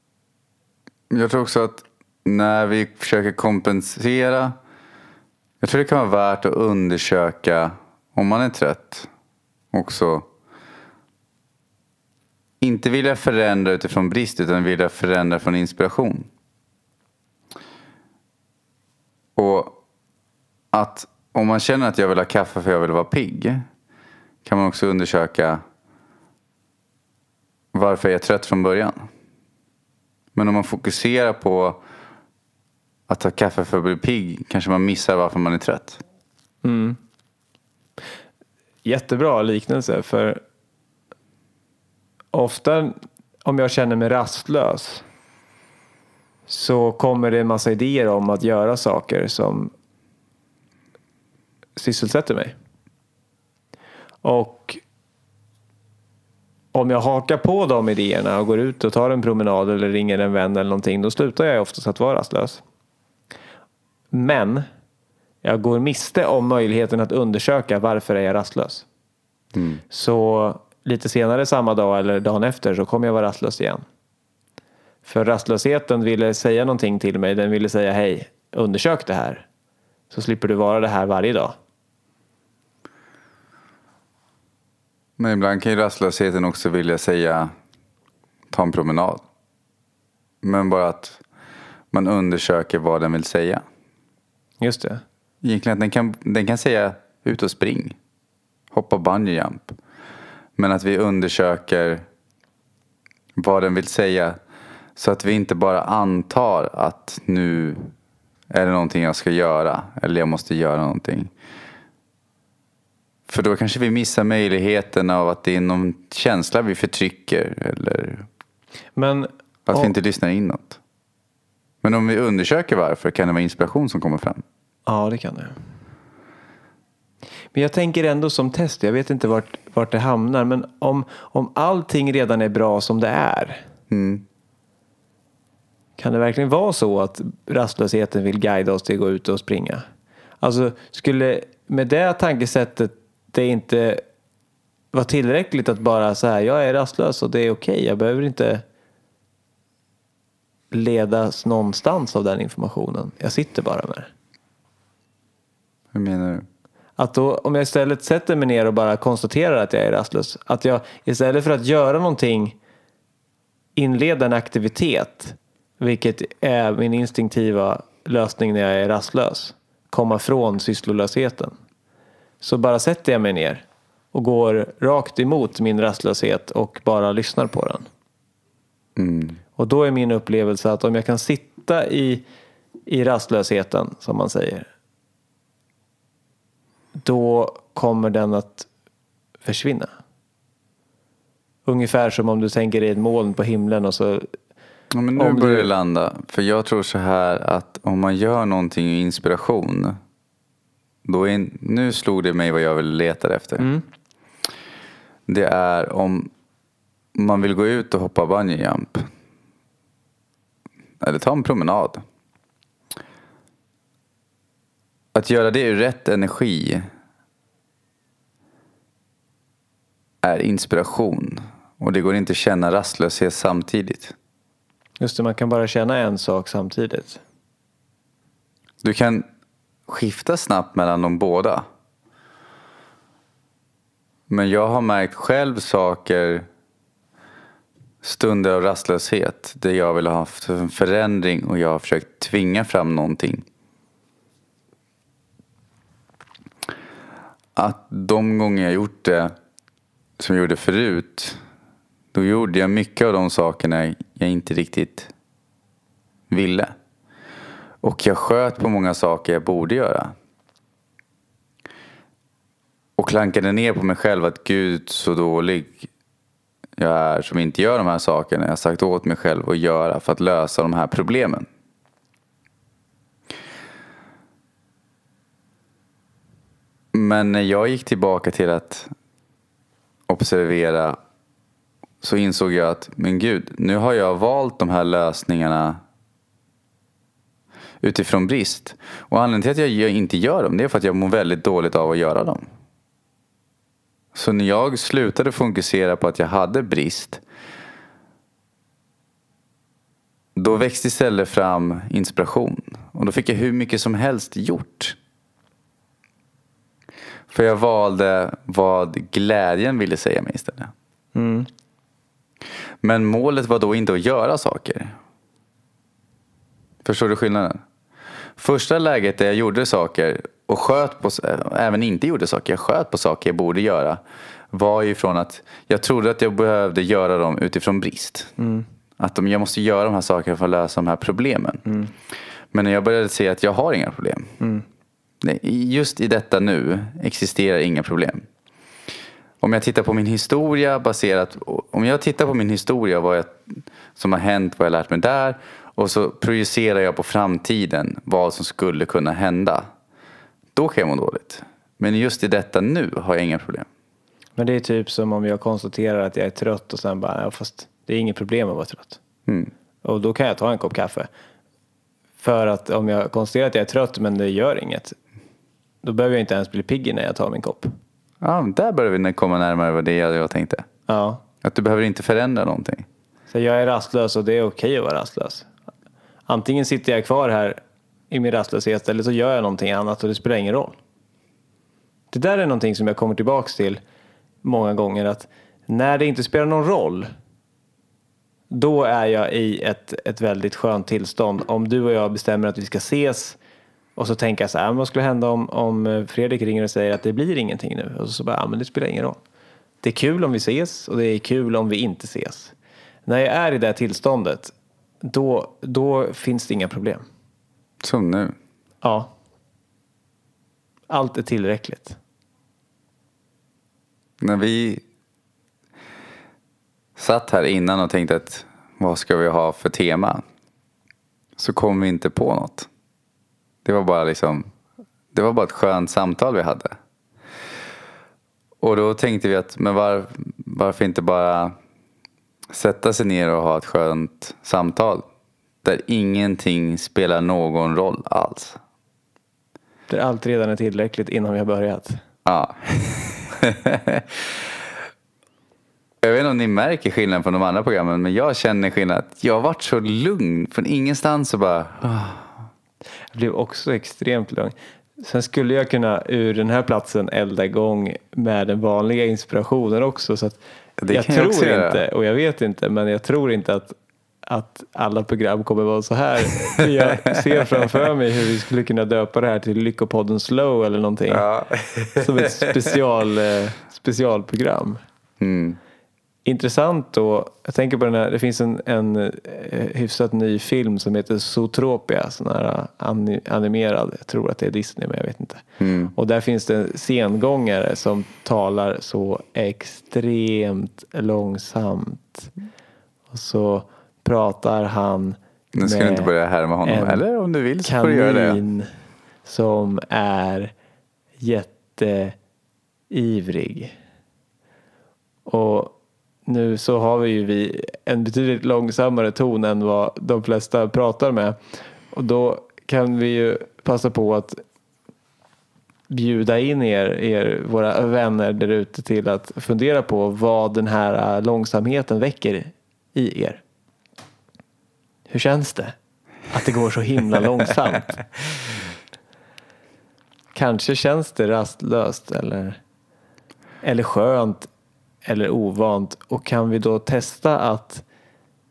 Jag tror också att när vi försöker kompensera. Jag tror det kan vara värt att undersöka om man är trött. Också. Inte vilja förändra utifrån brist utan vilja förändra från inspiration. Och att om man känner att jag vill ha kaffe för jag vill vara pigg. Kan man också undersöka varför jag är trött från början. Men om man fokuserar på att ta kaffe för att bli pigg kanske man missar varför man är trött. Mm. Jättebra liknelse för ofta om jag känner mig rastlös så kommer det en massa idéer om att göra saker som sysselsätter mig. Och om jag hakar på de idéerna och går ut och tar en promenad eller ringer en vän eller någonting då slutar jag oftast att vara rastlös. Men jag går miste om möjligheten att undersöka varför är jag rastlös. Så lite senare samma dag eller dagen efter så kommer jag vara rastlös igen. För rastlösheten ville säga någonting till mig. Den ville säga hej, undersök det här. Så slipper du vara det här varje dag. Men ibland kan ju rastlösheten också vilja säga ta en promenad. Men bara att man undersöker vad den vill säga. Just det. Egentligen att den kan, den kan säga ut och spring. Hoppa bungee jump. Men att vi undersöker vad den vill säga. Så att vi inte bara antar att nu är det någonting jag ska göra. Eller jag måste göra någonting. För då kanske vi missar möjligheten av att det är någon känsla vi förtrycker. Eller Men att Ja. vi inte lyssnar inåt. Men om vi undersöker varför kan det vara inspiration som kommer fram. Ja, det kan det. Men jag tänker ändå som test, jag vet inte vart, vart det hamnar, men om, om allting redan är bra som det är. Kan det verkligen vara så att rastlösheten vill guida oss till att gå ut och springa? Alltså, skulle med det tankesättet det inte vara tillräckligt att bara så här, jag är rastlös och det är okej, jag behöver inte ledas någonstans av den informationen. Jag sitter bara med det. Hur menar du? Att då, om jag istället sätter mig ner och bara konstaterar att jag är rastlös. Att jag istället för att göra någonting inleda en aktivitet. Vilket är min instinktiva lösning när jag är rastlös. Komma från sysslolösheten. Så bara sätter jag mig ner och går rakt emot min rastlöshet och bara lyssnar på den. Och då är min upplevelse att om jag kan sitta i, i rastlösheten, som man säger, då kommer den att försvinna. Ungefär som om du tänker dig ett moln på himlen och så Ja, men nu Om du- börjar det landa. För jag tror så här att om man gör någonting i inspiration. Då är, nu slog det mig vad jag vill leta efter. Det är om man vill gå ut och hoppa bungee jump. Eller ta en promenad. Att göra det ur rätt energi är inspiration. Och det går inte att känna rastlöshet samtidigt. Just det, man kan bara känna en sak samtidigt. Du kan skifta snabbt mellan de båda. Men jag har märkt själv saker, stunder av rastlöshet, där jag vill ha haft en förändring och jag har försökt tvinga fram någonting. Att de gånger jag gjort det, som jag gjorde förut, då gjorde jag mycket av de sakerna jag inte riktigt ville. Och jag sköt på många saker jag borde göra. Och klankade ner på mig själv att gud så dålig jag är som inte gör de här sakerna jag har sagt åt mig själv att göra för att lösa de här problemen. Men när jag gick tillbaka till att observera så insåg jag att, men gud, nu har jag valt de här lösningarna utifrån brist. Och anledningen till att jag inte gör dem, det är för att jag mår väldigt dåligt av att göra dem. Så när jag slutade fokusera på att jag hade brist, då växte istället fram inspiration. Och då fick jag hur mycket som helst gjort. För jag valde vad glädjen ville säga mig istället. Mm. Men målet var då inte att göra saker. Förstår du skillnaden? Första läget där jag gjorde saker och sköt på, även inte gjorde saker, jag sköt på saker jag borde göra. Var ju från att jag trodde att jag behövde göra dem utifrån brist. Mm. Att de, jag måste göra de här sakerna för att lösa de här problemen. Mm. Men när jag började se att jag har inga problem. Mm. Just i detta nu existerar inga problem. Om jag tittar på min historia baserat, om jag tittar på min historia vad jag, som har hänt, vad jag lärt mig där och så projicerar jag på framtiden vad som skulle kunna hända. Då kan jag må dåligt. Men just i detta nu har jag inga problem. Men det är typ som om jag konstaterar att jag är trött och sen bara, ja, fast det är inget problem att vara trött. Mm. Och då kan jag ta en kopp kaffe. För att om jag konstaterar att jag är trött men det gör inget. Då behöver jag inte ens bli pigg när jag tar min kopp. Ja, där börjar vi komma närmare vad det är jag tänkte. Ja. Att du behöver inte förändra någonting. Så jag är rastlös och det är okej att vara rastlös. Antingen sitter jag kvar här i min rastlöshet eller så gör jag någonting annat och det spelar ingen roll. Det där är någonting som jag kommer tillbaks till många gånger att när det inte spelar någon roll då är jag i ett, ett väldigt skönt tillstånd. Om du och jag bestämmer att vi ska ses och så tänker jag så här, ah, vad skulle hända om, om eh, Fredrik ringer och säger att det blir ingenting nu? Och så bara, ja men det spelar ingen roll. Det är kul om vi ses och det är kul om vi inte ses. När jag är i det här tillståndet, då, då finns det inga problem. Som nu. Ja. Allt är tillräckligt. När vi satt här innan och tänkte att vad ska vi ha för tema? Så kom vi inte på något. Det var bara liksom, det var bara ett skönt samtal vi hade. Och då tänkte vi att, men var, varför inte bara sätta sig ner och ha ett skönt samtal. Där ingenting spelar någon roll alls. Där allt redan är tillräckligt innan vi har börjat. Ja. jag vet inte om ni märker skillnaden från de andra programmen, men jag känner skillnad. Jag har varit så lugn, från ingenstans så bara... Jag blev också extremt lugn. Sen skulle jag kunna ur den här platsen elda igång med den vanliga inspirationen också. Så att Det jag kan jag tror också göra. inte, och jag vet inte, men jag tror inte att, att alla program kommer vara så här. Jag ser framför mig hur vi skulle kunna döpa det här till Lyckopodden Slow eller någonting. Som ett special, eh, specialprogram. Mm. Intressant då, jag tänker på den här, det finns en, en eh, hyfsat ny film som heter Zootropia, sån här ani- animerad, jag tror att det är Disney men jag vet inte. Mm. Och där finns det en sengångare som talar så extremt långsamt. Och så pratar han Nu ska du inte börja härma honom. Eller om du vill så får du göra det. som är jätteivrig. Och nu så har vi ju vi en betydligt långsammare ton än vad de flesta pratar med. Och då kan vi ju passa på att bjuda in er, er våra vänner där ute till att fundera på vad den här äh, långsamheten väcker i er. Hur känns det? Att det går så himla långsamt. Kanske känns det rastlöst eller, eller skönt eller ovant. Och kan vi då testa att